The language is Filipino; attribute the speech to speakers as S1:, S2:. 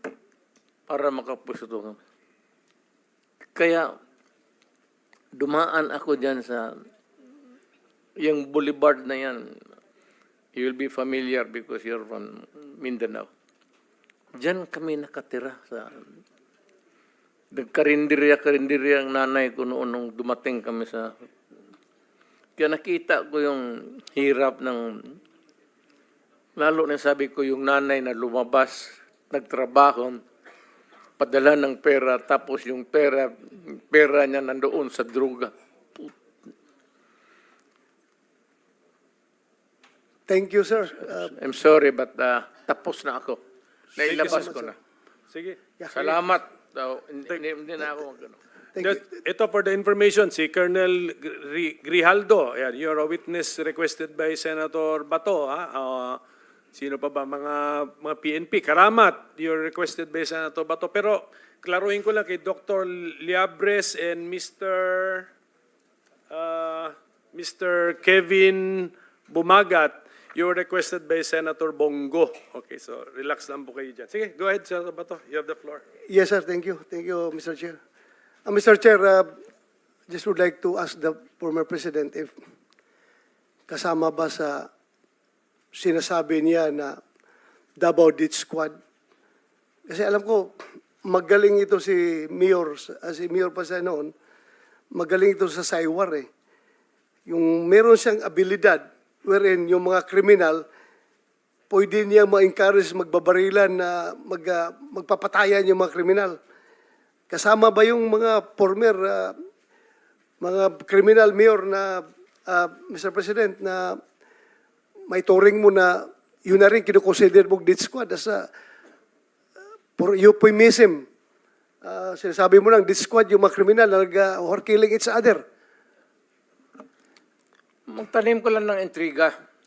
S1: para makapwesto kami. Kaya, dumaan ako dyan sa yung boulevard na yan. You will be familiar because you're from Mindanao. Diyan kami nakatira sa nagkarinderya-karinderya ang nanay ko noon nung dumating kami sa kaya nakita ko yung hirap ng lalo na sabi ko yung nanay na lumabas nagtrabaho padala ng pera tapos yung pera pera niya nandoon sa droga.
S2: Thank you, sir. Uh,
S1: I'm sorry but uh, tapos na ako. Nailabas
S2: so
S1: ko na.
S3: Sige.
S1: salamat. Hindi, hindi na ako magano
S2: thank you.
S3: That- ito for the information, si Colonel Gri- Grijaldo, yan, you're a witness requested by Senator Bato. Ha? Ah, sino pa ba? Mga, mga PNP. Karamat, you're requested by Senator Bato. Pero klaruhin ko lang kay Dr. Liabres and Mr. uh, Mr. Kevin Bumagat, you were requested by Senator Bongo. Okay, so relax lang po kayo dyan. Sige, go ahead, Senator Bato. You have the floor.
S2: Yes, sir. Thank you. Thank you, Mr. Chair. Uh, Mr. Chair, uh, just would like to ask the former president if kasama ba sa sinasabi niya na Davao Death Squad. Kasi alam ko, magaling ito si Mayor, uh, si Mayor pa sa noon, magaling ito sa Saywar eh. Yung meron siyang abilidad wherein yung mga kriminal, pwede niya ma-encourage magbabarilan na mag, ah, magpapatayan yung mga kriminal. Kasama ba yung mga former ah, mga criminal mayor na ah, Mr. President na may turing mo na yun na rin kinukonsider mong death squad as a for euphemism. Ah, sinasabi mo lang, death squad yung mga kriminal na nag or killing each other.
S1: magtanim ko lang ng intriga